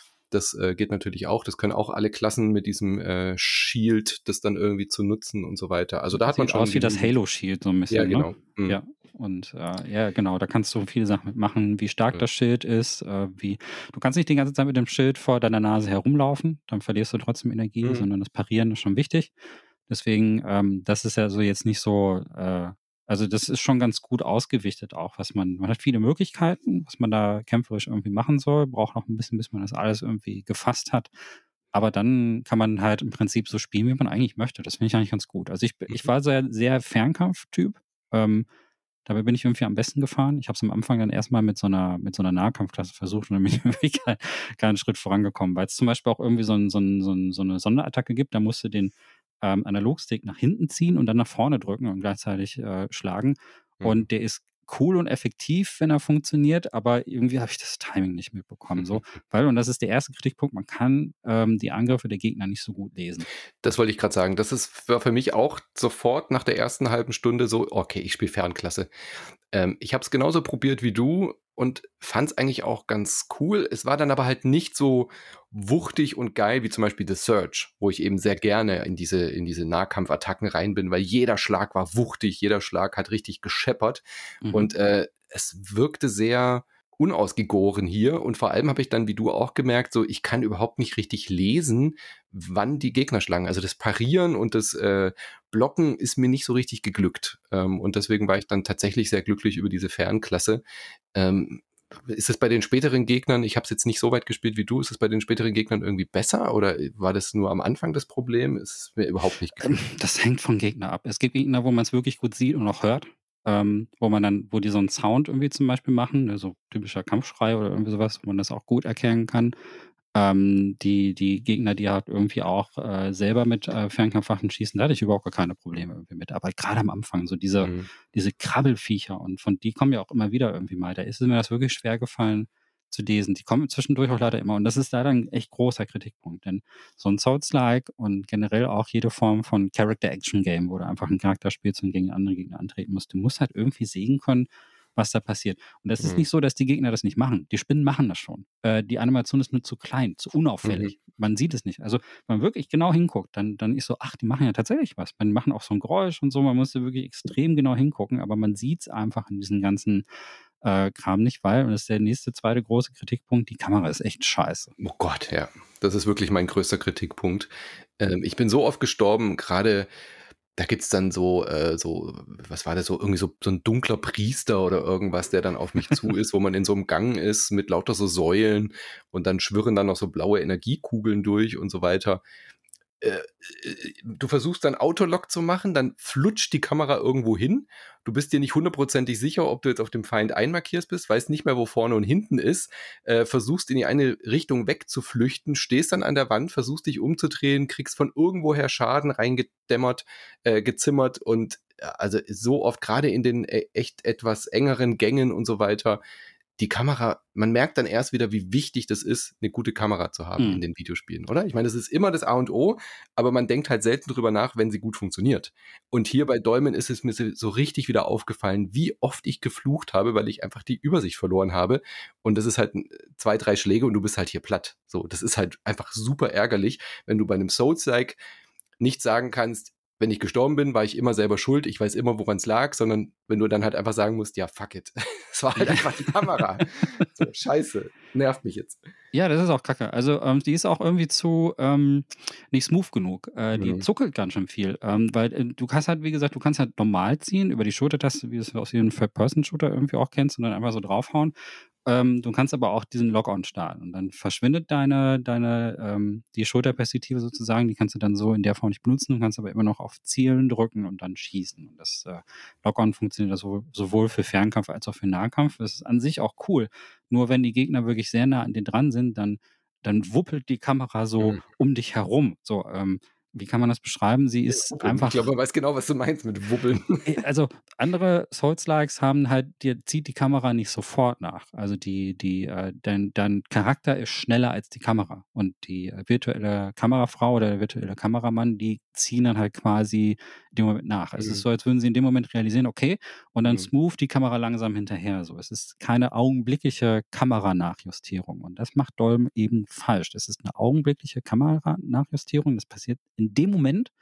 Das äh, geht natürlich auch. Das können auch alle Klassen mit diesem äh, Shield, das dann irgendwie zu nutzen und so weiter. Also da hat man schon. aus wie das Halo Shield so ein bisschen. Ja, genau. Ne? Mhm. Ja. Und äh, ja, genau, da kannst du viele Sachen mitmachen, wie stark ja. das Schild ist, äh, wie du kannst nicht die ganze Zeit mit dem Schild vor deiner Nase herumlaufen, dann verlierst du trotzdem Energie, mhm. sondern das Parieren ist schon wichtig. Deswegen, ähm, das ist ja so jetzt nicht so äh, also das ist schon ganz gut ausgewichtet auch, was man, man hat viele Möglichkeiten, was man da kämpferisch irgendwie machen soll, braucht noch ein bisschen, bis man das alles irgendwie gefasst hat. Aber dann kann man halt im Prinzip so spielen, wie man eigentlich möchte. Das finde ich eigentlich ganz gut. Also ich, ich mhm. war sehr, sehr Fernkampftyp. Ähm, dabei bin ich irgendwie am besten gefahren. Ich habe es am Anfang dann erstmal mit so einer, mit so einer Nahkampfklasse versucht und dann bin ich irgendwie keinen, keinen Schritt vorangekommen, weil es zum Beispiel auch irgendwie so, ein, so, ein, so, ein, so eine Sonderattacke gibt, da musst du den ähm, Analogstick nach hinten ziehen und dann nach vorne drücken und gleichzeitig äh, schlagen. Mhm. Und der ist cool und effektiv, wenn er funktioniert, aber irgendwie habe ich das Timing nicht mitbekommen. So, weil, und das ist der erste Kritikpunkt, man kann ähm, die Angriffe der Gegner nicht so gut lesen. Das wollte ich gerade sagen. Das ist war für mich auch sofort nach der ersten halben Stunde so, okay, ich spiele Fernklasse. Ähm, ich habe es genauso probiert wie du und fand es eigentlich auch ganz cool. Es war dann aber halt nicht so wuchtig und geil wie zum Beispiel The Search, wo ich eben sehr gerne in diese, in diese Nahkampfattacken rein bin, weil jeder Schlag war wuchtig, jeder Schlag hat richtig gescheppert mhm. und äh, es wirkte sehr unausgegoren hier und vor allem habe ich dann wie du auch gemerkt, so ich kann überhaupt nicht richtig lesen, wann die Gegner schlagen. Also das Parieren und das äh, Blocken ist mir nicht so richtig geglückt ähm, und deswegen war ich dann tatsächlich sehr glücklich über diese Fernklasse. Ähm, ist es bei den späteren Gegnern, ich habe es jetzt nicht so weit gespielt wie du, ist es bei den späteren Gegnern irgendwie besser oder war das nur am Anfang das Problem? Ist mir überhaupt nicht ähm, Das hängt vom Gegner ab. Es gibt Gegner, wo man es wirklich gut sieht und auch hört ähm, wo man dann, wo die so einen Sound irgendwie zum Beispiel machen, ne, so typischer Kampfschrei oder irgendwie sowas, wo man das auch gut erkennen kann. Ähm, die, die Gegner, die halt irgendwie auch äh, selber mit äh, Fernkampfwaffen schießen, da hatte ich überhaupt gar keine Probleme irgendwie mit. Aber gerade am Anfang, so diese, mhm. diese Krabbelfiecher und von die kommen ja auch immer wieder irgendwie mal. Da ist mir das wirklich schwer gefallen, zu lesen. Die kommen zwischendurch auch leider immer. Und das ist leider ein echt großer Kritikpunkt. Denn so ein Souls-like und generell auch jede Form von Character-Action-Game, wo du einfach einen Charakter spielst und gegen andere Gegner antreten musst, du musst halt irgendwie sehen können, was da passiert. Und das mhm. ist nicht so, dass die Gegner das nicht machen. Die Spinnen machen das schon. Äh, die Animation ist nur zu klein, zu unauffällig. Mhm. Man sieht es nicht. Also, wenn man wirklich genau hinguckt, dann, dann ist so, ach, die machen ja tatsächlich was. Man machen auch so ein Geräusch und so. Man muss wirklich extrem genau hingucken, aber man sieht es einfach in diesen ganzen äh, Kram nicht, weil, und das ist der nächste zweite große Kritikpunkt, die Kamera ist echt scheiße. Oh Gott, ja. Das ist wirklich mein größter Kritikpunkt. Ähm, ich bin so oft gestorben, gerade da gibt es dann so, äh, so, was war das so, irgendwie so, so ein dunkler Priester oder irgendwas, der dann auf mich zu ist, wo man in so einem Gang ist mit lauter so Säulen und dann schwirren dann noch so blaue Energiekugeln durch und so weiter. Äh, äh, du versuchst dann Autolock zu machen, dann flutscht die Kamera irgendwo hin. Du bist dir nicht hundertprozentig sicher, ob du jetzt auf dem Feind einmarkiert bist, weißt nicht mehr, wo vorne und hinten ist, äh, versuchst in die eine Richtung wegzuflüchten, stehst dann an der Wand, versuchst dich umzudrehen, kriegst von irgendwoher Schaden reingedämmert, äh, gezimmert und also so oft, gerade in den äh, echt etwas engeren Gängen und so weiter, die Kamera, man merkt dann erst wieder, wie wichtig das ist, eine gute Kamera zu haben mhm. in den Videospielen, oder? Ich meine, das ist immer das A und O, aber man denkt halt selten drüber nach, wenn sie gut funktioniert. Und hier bei Dolmen ist es mir so richtig wieder aufgefallen, wie oft ich geflucht habe, weil ich einfach die Übersicht verloren habe. Und das ist halt zwei, drei Schläge und du bist halt hier platt. So, das ist halt einfach super ärgerlich, wenn du bei einem Souls-like nicht sagen kannst, wenn ich gestorben bin, war ich immer selber schuld. Ich weiß immer, woran es lag, sondern wenn du dann halt einfach sagen musst, ja, fuck it. Es war halt einfach die Kamera. so, scheiße. Nervt mich jetzt. Ja, das ist auch kacke. Also, ähm, die ist auch irgendwie zu ähm, nicht smooth genug. Äh, die mhm. zuckelt ganz schön viel. Ähm, weil äh, du kannst halt, wie gesagt, du kannst halt normal ziehen über die Schultertaste, wie du es aus jedem Third-Person-Shooter irgendwie auch kennst, und dann einfach so draufhauen. Ähm, du kannst aber auch diesen Lock-on starten und dann verschwindet deine, deine, ähm, die Schulterperspektive sozusagen, die kannst du dann so in der Form nicht benutzen, du kannst aber immer noch auf Zielen drücken und dann schießen. Und das äh, Lock-on funktioniert so, sowohl für Fernkampf als auch für Nahkampf. Das ist an sich auch cool. Nur wenn die Gegner wirklich sehr nah an dir dran sind, dann dann wuppelt die Kamera so mhm. um dich herum. So, ähm, wie kann man das beschreiben? Sie ist Wuppeln. einfach. Ich glaube, man weiß genau, was du meinst mit Wuppeln. Also andere Souls-Likes haben halt, dir zieht die Kamera nicht sofort nach. Also die, die, äh, dein, dein Charakter ist schneller als die Kamera. Und die äh, virtuelle Kamerafrau oder der virtuelle Kameramann, die ziehen dann halt quasi in dem Moment nach. Mhm. Es ist mhm. so, als würden sie in dem Moment realisieren, okay, und dann mhm. smooth die Kamera langsam hinterher. So, es ist keine augenblickliche Kameranachjustierung. Und das macht Dolm eben falsch. Das ist eine augenblickliche Kameranachjustierung. Das passiert in dem Moment.